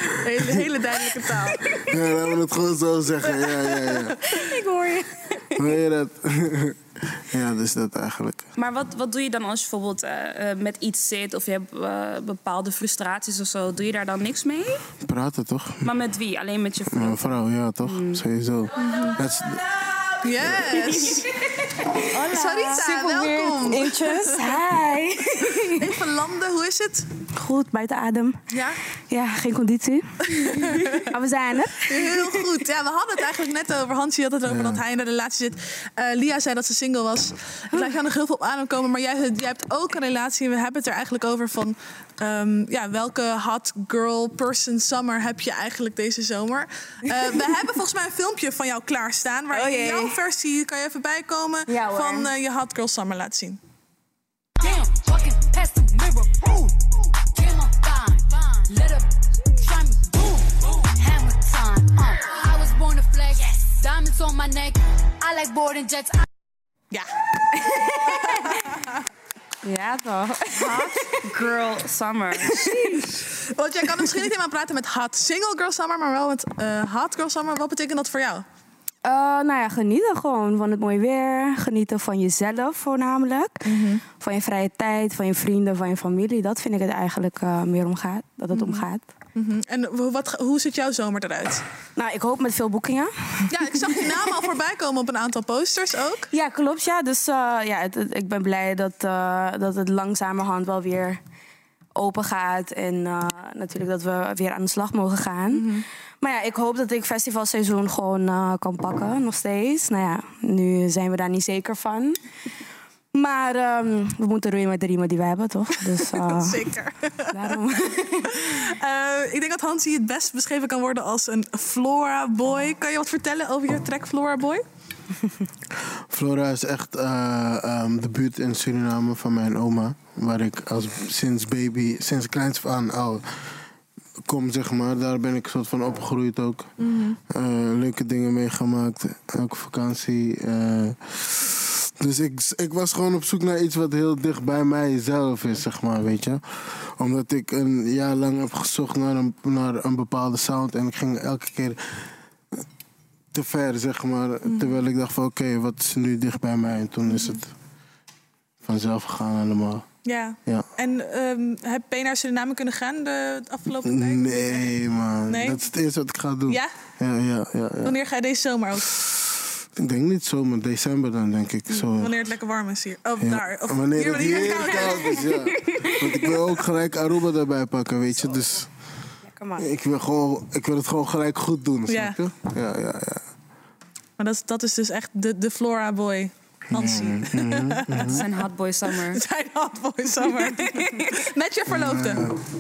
Hele, hele duidelijke taal. ja, laten we het gewoon zo zeggen. Ja, ja, ja. Ik hoor je. Hoor je dat? ja, dus dat eigenlijk. Maar wat, wat doe je dan als je bijvoorbeeld eh, eh, met iets zit of je hebt eh, bepaalde frustraties of zo? Doe je daar dan niks mee? Praten toch? Maar met wie? Alleen met je Met Mijn vrouw? vrouw, ja, toch? Sowieso. Dat is- Yes! Sarita, welkom. Eentjes. Hi. Even landen, hoe is het? Goed, buiten adem. Ja, Ja, geen conditie. maar we zijn er. heel goed. Ja, we hadden het eigenlijk net over. Hansie had het over dat hij in een relatie zit. Eh, Lia zei dat ze single was. Lijkt jou nog heel veel op adem komen. Maar jij, jij hebt ook een relatie. En we hebben het er eigenlijk over van... ehm, ja, welke hot girl person summer heb je eigenlijk deze zomer? Eh, we hebben volgens mij een filmpje van jou klaarstaan. Waar Oh jouw versie, kan je even bijkomen... Ja, van eh, je hot girl summer laat zien. Damn, walking past the mirror. Ooh, damn, I'm fine. Let up, try me. Boom, hammer time. Uh, I was born to flex. Diamonds on my neck. I like boarding jets. I Ja, Ja, toch? Girl Summer. want jij kan misschien niet helemaal praten met hot single girl summer... maar wel met eh, hot girl summer. Wat betekent dat voor jou? Eh, nou ja, genieten gewoon van het mooie weer. Genieten van jezelf voornamelijk. Van je vrije tijd, van je vrienden, van je familie. Dat vind ik het eigenlijk eh, meer om gaat, dat het om gaat. Mhm. En hoe- wat, hoe ziet jouw zomer eruit? Nou, ik hoop met veel boekingen. Ja, ik zag je naam al voorbij komen op een aantal posters ook. Ja, klopt. Ja. Dus eh, ja, het- het- ik ben blij dat, eh, dat het langzamerhand wel weer open gaat. En eh, natuurlijk dat we weer aan de slag mogen gaan. Maar ja, ik hoop dat ik festivalseizoen gewoon kan pakken, nog steeds. Nou ja, nu zijn we daar niet zeker van. Maar ehm, we moeten roeien met de riemen die we hebben, toch? Dus eh, Zeker. daarom. Eh, ik denk dat Hansie het best beschreven kan worden als een Flora boy. Kan je wat vertellen over je track Flora boy? Flora is echt eh, ehm, de buurt in Suriname van mijn oma. Waar ik als, sinds baby, sinds kleins af aan al kom, zeg maar. Daar ben ik soort van opgegroeid ook. Eh, leuke dingen meegemaakt. Elke vakantie. eh. dus ik, ik was gewoon op zoek naar iets wat heel dicht bij mijzelf is, zeg maar, weet je. Omdat ik een jaar lang heb gezocht naar een, naar een bepaalde sound. En ik ging elke keer te ver, zeg maar. Terwijl ik dacht van, oké, wat is nu dicht bij mij? En toen is het vanzelf gegaan allemaal. Ja. Ja. En ehm, heb je naar Suriname kunnen gaan de afgelopen tijd? Nee, man. Nee? Dat is het eerste wat ik ga doen. Ja? Ja, ja, ja. ja. Wanneer ga je deze zomer ook? Ik denk niet zo, maar december dan, denk ik. Zo. Wanneer het lekker warm is hier. Of Ja. daar. Of Wanneer hier, het hier het koud koud is, ja. Want ik wil ook gelijk Aruba erbij pakken, weet je. Dus. Ik wil, gewoon, ik wil het gewoon gelijk goed doen, Ja. snap je? Ja, ja, ja. Maar dat, dat is dus echt de, de Flora boy, Hansie. Het is een hot boy summer. Zijn hotboy summer. Met je verloofde.